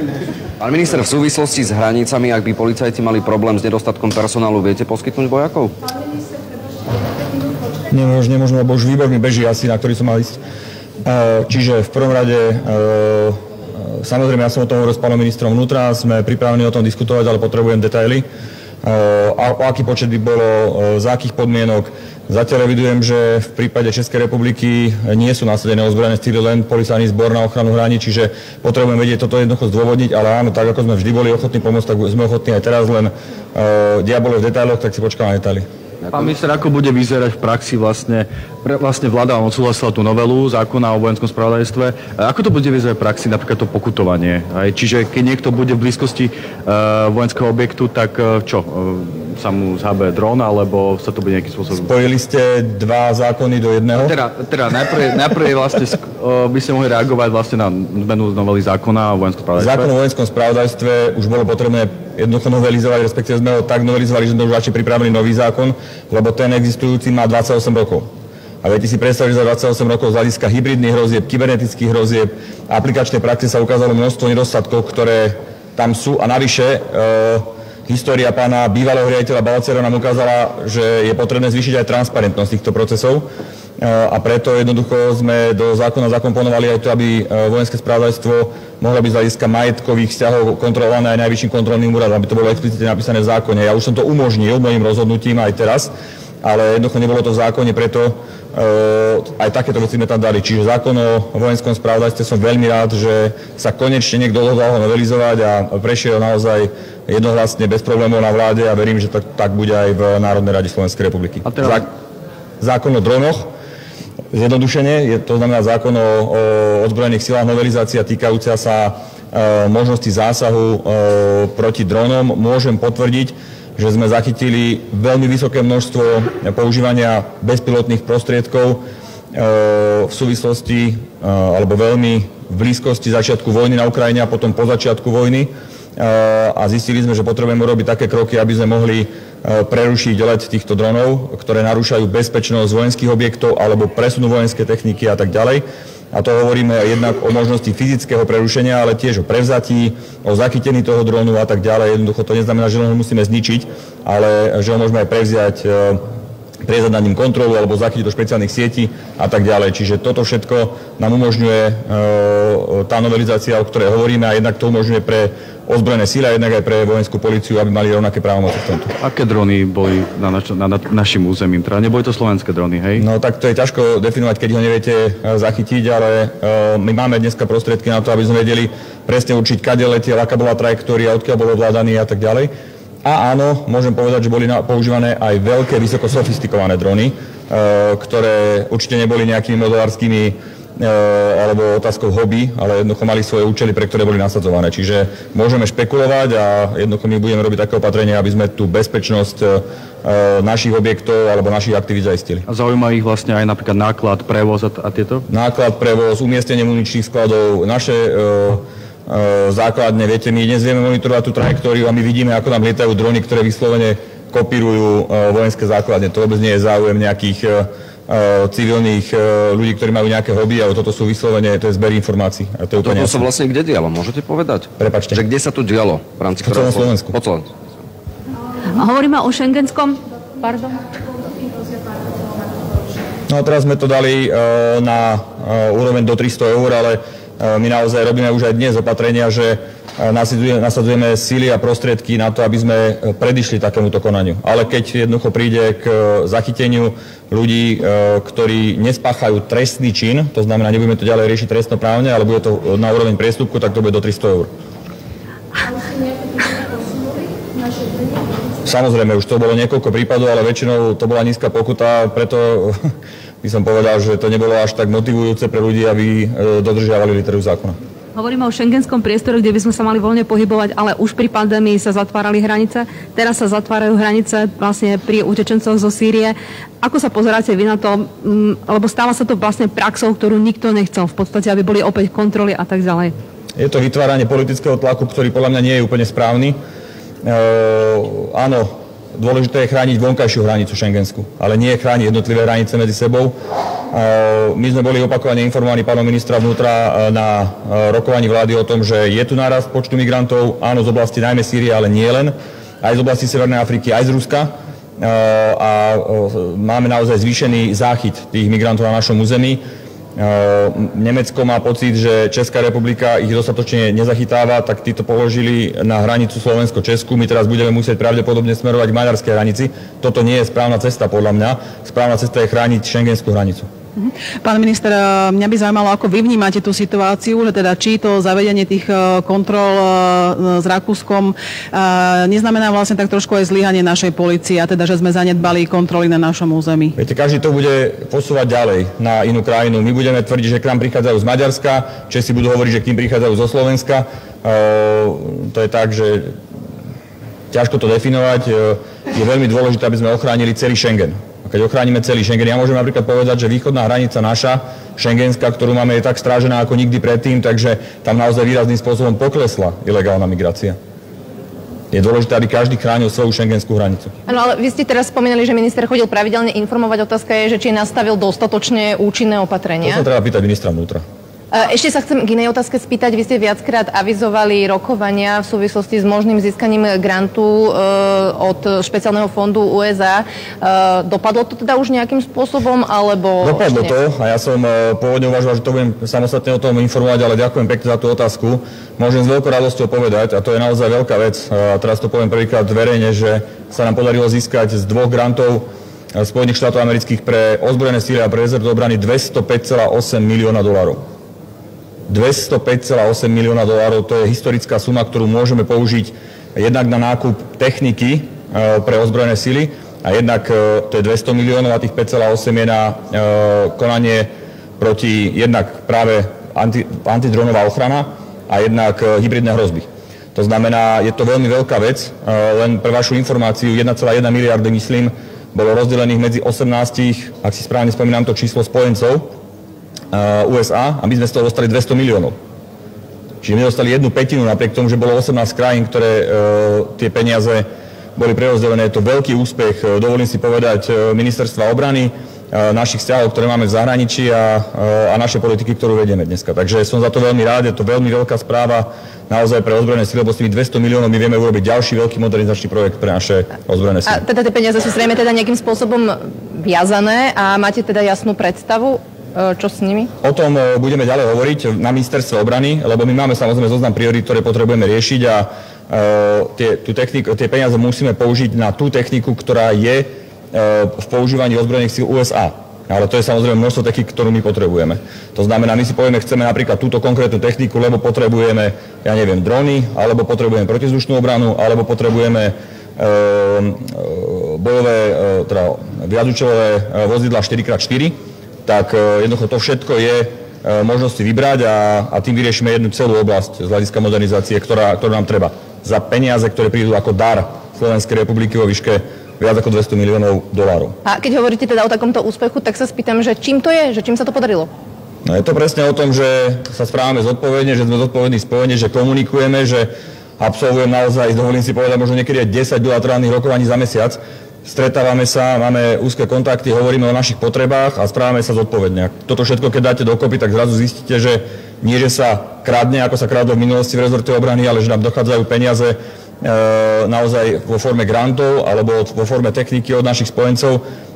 Pán minister, v súvislosti s hranicami, ak by policajti mali problém s nedostatkom personálu, viete poskytnúť vojakov? Nemôž, nemôžem, lebo už výborný beží asi, na ktorý som mal ísť. E, čiže v prvom rade, e, samozrejme, ja som o tom hovoril s pánom ministrom vnútra, sme pripravení o tom diskutovať, ale potrebujem detaily. A o aký počet by bolo, za akých podmienok. Zatiaľ evidujem, že v prípade Českej republiky nie sú nasadené ozbrojené stíly len policajný zbor na ochranu hraní, čiže potrebujem vedieť toto jednoducho zdôvodniť, ale áno, tak ako sme vždy boli ochotní pomôcť, tak sme ochotní aj teraz, len uh, diabolo v detailoch, tak si počkáme na detaily. Pán minister, ako bude vyzerať v praxi vlastne, vlastne vláda odsúhlasila tú novelu zákona o vojenskom spravodajstve. Ako to bude vyzerať v praxi, napríklad to pokutovanie? Čiže keď niekto bude v blízkosti uh, vojenského objektu, tak uh, čo? Sa mu zhabe dron, alebo sa to bude nejaký spôsob... Spojili ste dva zákony do jedného? Teda, teda najprv, najprv vlastne uh, by ste mohli reagovať vlastne na zmenu novely zákona o vojenskom spravodajstve. Zákon o vojenskom spravodajstve už bolo potrebné jednoducho novelizovať, respektíve sme ho tak novelizovali, že sme už radšej pripravili nový zákon, lebo ten existujúci má 28 rokov. A viete si predstaviť, že za 28 rokov z hľadiska hybridných hrozieb, kybernetických hrozieb, aplikačnej praxe sa ukázalo množstvo nedostatkov, ktoré tam sú a navyše e, história pána bývalého riaditeľa Balacera nám ukázala, že je potrebné zvýšiť aj transparentnosť týchto procesov e, a preto jednoducho sme do zákona zakomponovali aj to, aby e, vojenské spravodajstvo mohlo byť z hľadiska majetkových vzťahov kontrolované aj najvyšším kontrolným úradom, aby to bolo explicitne napísané v zákone. Ja už som to umožnil mojim rozhodnutím aj teraz, ale jednoducho nebolo to v zákone, preto uh, aj takéto veci sme tam dali. Čiže zákon o vojenskom spravodajstve som veľmi rád, že sa konečne niekto dohodol ho novelizovať a prešiel naozaj jednohlasne bez problémov na vláde a verím, že tak, tak bude aj v Národnej rade Slovenskej republiky. A teraz... Zá, zákon o dronoch, zjednodušenie, je, to znamená zákon o, o ozbrojených silách, novelizácia týkajúca sa e, možnosti zásahu e, proti dronom. Môžem potvrdiť, že sme zachytili veľmi vysoké množstvo používania bezpilotných prostriedkov e, v súvislosti e, alebo veľmi v blízkosti začiatku vojny na Ukrajine a potom po začiatku vojny e, a zistili sme, že potrebujeme urobiť také kroky, aby sme mohli prerušiť let týchto dronov, ktoré narúšajú bezpečnosť vojenských objektov alebo presunú vojenské techniky a tak ďalej. A to hovoríme jednak o možnosti fyzického prerušenia, ale tiež o prevzatí, o zachytení toho dronu a tak ďalej. Jednoducho to neznamená, že ho musíme zničiť, ale že ho môžeme aj prevziať e, prevziať na ním kontrolu alebo zachytiť do špeciálnych sietí a tak ďalej. Čiže toto všetko nám umožňuje e, tá novelizácia, o ktorej hovoríme a jednak to umožňuje pre ozbrojené síly a jednak aj pre vojenskú policiu, aby mali rovnaké právomoci v tomto. Aké drony boli na, naš, na, na našim územím? Teda neboli to slovenské drony, hej? No tak to je ťažko definovať, keď ho neviete e, zachytiť, ale uh, my máme dneska prostriedky na to, aby sme vedeli presne určiť, kade letel, aká bola trajektória, odkiaľ bol ovládaný a tak ďalej. A áno, môžem povedať, že boli na, používané aj veľké, vysoko sofistikované drony, uh, ktoré určite neboli nejakými modelárskymi E, alebo otázkou hobby, ale jednoducho mali svoje účely, pre ktoré boli nasadzované. Čiže môžeme špekulovať a jednoducho my budeme robiť také opatrenia, aby sme tú bezpečnosť e, našich objektov alebo našich aktivít zaistili. A zaujíma ich vlastne aj napríklad náklad, prevoz a, tieto? Náklad, prevoz, umiestnenie muničných skladov, naše e, základne, viete, my dnes vieme monitorovať tú trajektóriu a my vidíme, ako nám lietajú drony, ktoré vyslovene kopírujú vojenské základne. To vôbec nie je záujem nejakých civilných eh, ľudí, ktorí majú nejaké hobby, ale toto sú vyslovene, to je zber informácií. A to, je toto sa vlastne kde dialo, môžete povedať? Prepačte. Že kde sa to dialo? V rámci po celom Slovensku. Po celom. Hovoríme o šengenskom... Pardon. No teraz sme to dali uh, na uh, úroveň do 300 eur, ale uh, my naozaj robíme už aj dnes opatrenia, že nasadzujeme síly a prostriedky na to, aby sme predišli takémuto konaniu. Ale keď jednoducho príde k zachyteniu ľudí, e, ktorí nespáchajú trestný čin, to znamená, nebudeme to ďalej riešiť trestnoprávne, ale bude to na úroveň priestupku, tak to bude do 300 eur. Samozrejme, už to bolo niekoľko prípadov, ale väčšinou to bola nízka pokuta, preto by som povedal, že to nebolo až tak motivujúce pre ľudí, aby e, dodržiavali literu zákona. Hovoríme o šengenskom priestore, kde by sme sa mali voľne pohybovať, ale už pri pandémii sa zatvárali hranice. Teraz sa zatvárajú hranice vlastne pri utečencoch zo Sýrie. Ako sa pozeráte vy na to? Mm, lebo stáva sa to vlastne praxou, ktorú nikto nechcel v podstate, aby boli opäť kontroly a tak ďalej. Je to vytváranie politického tlaku, ktorý podľa mňa nie je úplne správny. E, áno, dôležité je chrániť vonkajšiu hranicu šengenskú, ale nie chrániť jednotlivé hranice medzi sebou. My sme boli opakovane informovaní pánom ministra vnútra na rokovaní vlády o tom, že je tu nárast počtu migrantov, áno, z oblasti najmä Sýrie, ale nie len, aj z oblasti Severnej Afriky, aj z Ruska a máme naozaj zvýšený záchyt tých migrantov na našom území. Nemecko má pocit, že Česká republika ich dostatočne nezachytáva, tak títo položili na hranicu Slovensko-Česku. My teraz budeme musieť pravdepodobne smerovať k maďarskej hranici. Toto nie je správna cesta podľa mňa. Správna cesta je chrániť šengenskú hranicu. Mhm. Pán minister, e, mňa by zaujímalo, ako vy vnímate tú situáciu, že teda či to zavedenie tých e, kontrol e, s Rakúskom neznamená vlastne tak trošku aj zlyhanie našej policie, a teda, že sme zanedbali kontroly na našom území. Viete, každý to bude posúvať ďalej na inú krajinu. My budeme tvrdiť, že k nám prichádzajú z Maďarska, Česi budú hovoriť, že k tým prichádzajú zo Slovenska. To je tak, že ťažko to definovať. Je veľmi dôležité, aby sme ochránili celý Schengen keď ochránime celý Schengen. Ja môžem napríklad povedať, že východná hranica naša, šengenská, ktorú máme, je tak strážená ako nikdy predtým, takže tam naozaj výrazným spôsobom poklesla ilegálna migrácia. Je dôležité, aby každý chránil svoju šengenskú hranicu. Áno, ale vy ste teraz spomínali, že minister chodil pravidelne informovať. Otázka je, že či nastavil dostatočne účinné opatrenia. To sa treba pýtať ministra vnútra. Ešte sa chcem k inej otázke spýtať. Vy ste viackrát avizovali rokovania v súvislosti s možným získaním grantu eh, od špeciálneho fondu USA. Eh, dopadlo to teda už nejakým spôsobom, alebo... Dopadlo to a ja som eh, pôvodne uvažoval, že to budem samostatne o tom informovať, ale ďakujem pekne za tú otázku. Môžem s veľkou radosťou povedať, a to je naozaj veľká vec, a teraz to poviem prvýkrát verejne, že sa nám podarilo získať z dvoch grantov Spojených štátov amerických pre ozbrojené síly a pre rezervu obrany 205,8 milióna dolárov. 205,8 milióna dolárov, to je historická suma, ktorú môžeme použiť jednak na nákup techniky e, pre ozbrojené sily a jednak e, to je 200 miliónov a tých 5,8 je na e, konanie proti jednak práve anti, antidronová ochrana a jednak hybridné hrozby. To znamená, je to veľmi veľká vec, len pre vašu informáciu 1,1 miliardy, myslím, bolo rozdelených medzi 18, ak si správne spomínam to číslo spojencov, USA a my sme z toho dostali 200 miliónov. Čiže my dostali jednu petinu napriek tomu, že bolo 18 krajín, ktoré uh, tie peniaze boli prerozdelené. Je to veľký úspech, uh, dovolím si povedať, ministerstva obrany, našich vzťahov, ktoré máme v zahraničí a, a naše politiky, ktorú vedieme dneska. Takže som za to veľmi rád, je to veľmi veľká správa naozaj pre ozbrojené sily, lebo s tými 200 miliónov my vieme urobiť ďalší veľký modernizačný projekt pre naše ozbrojené sily. A teda tie peniaze sú zrejme teda nejakým spôsobom viazané a máte teda jasnú predstavu, čo s nimi? O tom e, budeme ďalej hovoriť na ministerstve obrany, lebo my máme samozrejme zoznam priorít, ktoré potrebujeme riešiť a e, tie, tú techniku, tie peniaze musíme použiť na tú techniku, ktorá je v používaní ozbrojených síl USA. Ale to je samozrejme množstvo technik, ktorú my potrebujeme. To znamená, my si povieme, chceme napríklad túto konkrétnu techniku, lebo potrebujeme, ja neviem, drony, alebo potrebujeme protizdušnú obranu, alebo potrebujeme bojové, teda viadučové vozidla 4x4 tak e, jednoducho to všetko je e, možnosť si vybrať a, a tým vyriešime jednu celú oblasť z hľadiska modernizácie, ktorá, ktorú nám treba. Za peniaze, ktoré prídu ako dar Slovenskej republiky vo výške viac ako 200 miliónov dolárov. A keď hovoríte teda o takomto úspechu, tak sa spýtam, že čím to je, že čím sa to podarilo? No je to presne o tom, že sa správame zodpovedne, že sme zodpovední spojene, že komunikujeme, že absolvujem naozaj, dovolím si povedať, možno niekedy aj 10 bilaterálnych rokovaní za mesiac, stretávame sa, máme úzke kontakty, hovoríme o našich potrebách a správame sa zodpovedne. Toto všetko, keď dáte dokopy, tak zrazu zistíte, že nie, že sa kradne, ako sa kradlo v minulosti v rezorte obrany, ale že nám dochádzajú peniaze e, naozaj vo forme grantov alebo vo forme techniky od našich spojencov